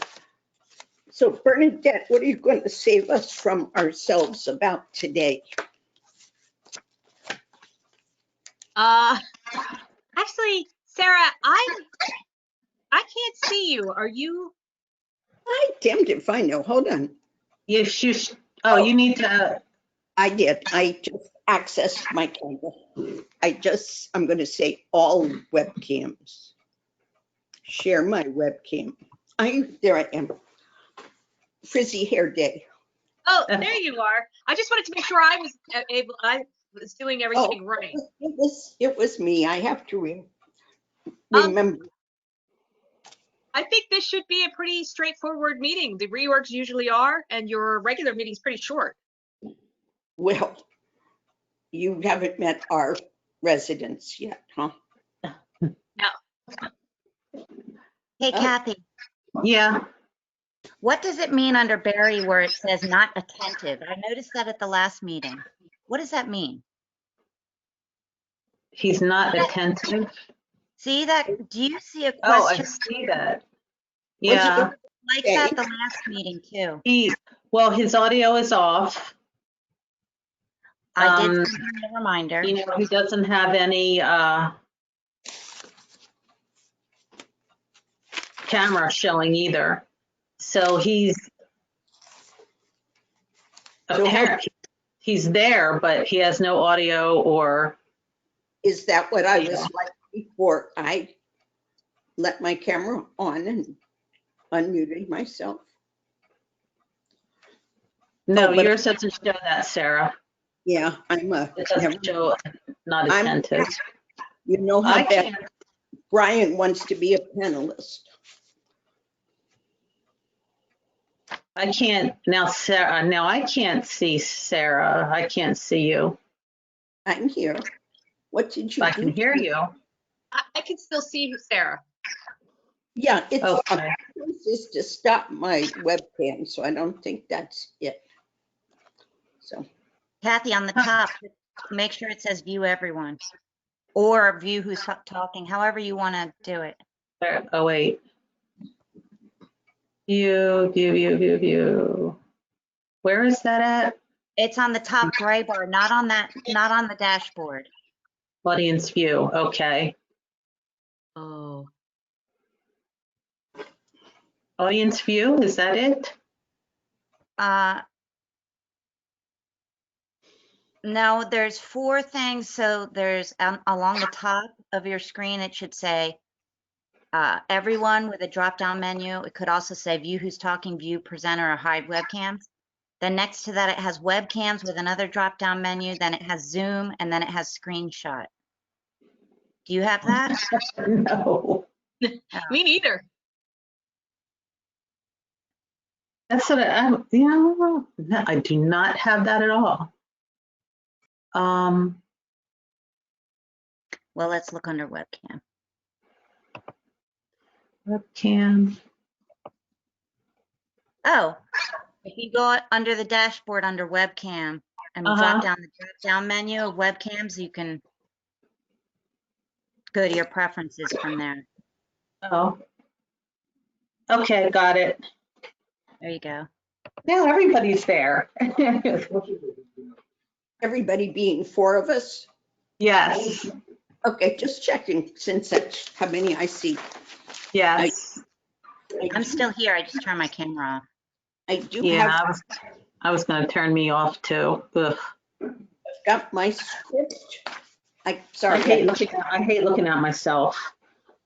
so Bernadette, what are you going to save us from ourselves about today? Uh, actually, Sarah, I, I can't see you. Are you? I damned if I know. Hold on. Yes, you, sh- oh, you need to, uh, I did. I just accessed my camera. I just, I'm going to say all webcams. Share my webcam. I, there I am. Frizzy hair day. Oh, Uh. there you are. I just wanted to make sure I was a- able, I was doing everything right. It was, it was me. I have to re- Oh. Um, remember. I think this should be a pretty straightforward meeting. The reorgs usually are, and your regular meeting's pretty short. Well, you haven't met our residents yet, huh? Hey Oh. Kathy, yeah, what does it mean under Barry where it says not attentive? I noticed that at the last meeting. What does that mean? he's not attentive. See that, do you see a Oh, I question see that. Was it- Yeah, like okay. that the last meeting too? he, well, his audio is off. I did Um, send him a reminder. You know, he doesn't have any, uh, camera showing either. So he's So how- apparent, he's there, but he has no audio or, Is that what I was Yeah. like before I let my camera on and unmuted myself? no, but- oh, yours doesn't show that, Sarah. Yeah, I'm a, It doesn't show not I'm- attentive. you know I how bad can't, Brian wants to be a panelist. I can't, now Sarah, uh, now I can't see Sarah. I can't see you. I'm here. What did you I can do? hear you. I, I can still see Sarah. Yeah, it's, Oh, Okay. this is to stop my webcam, so I don't think that's it. So, Kathy, on the top, make sure it says view everyone. Or view who's ta- talking, however you want to do it. There- Oh, wait. View, view, view, view, view. Where is that at? It's on the top gray bar, not on that, not on the dashboard. Audience view, okay. Oh. Audience view, is that it? Uh No, there's four things. So there's um, along the top of your screen, it should say uh, everyone with a drop-down menu. It could also say view who's talking, view presenter, or hide webcams. Then next to that, it has webcams with another drop-down menu. Then it has Zoom, and then it has screenshot. Do you have that? No. Me neither. That's what I, I- yeah, no, I do not have that at all. Um, Well, let's look under webcam. webcam, Oh, if you go under the dashboard under webcam and Uh-huh. drop down the drop down menu of webcams, you can go to your preferences from there. oh. Okay, got it. There you go. Now everybody's there. everybody being four of us, Yes, okay, just checking since that's how many I see. yes. I'm still here. I just turned my camera off. I do Yeah, have I was, I was gonna turn me off too. Ugh. got my script. I, I sorry. hate looking, at- I hate looking at myself.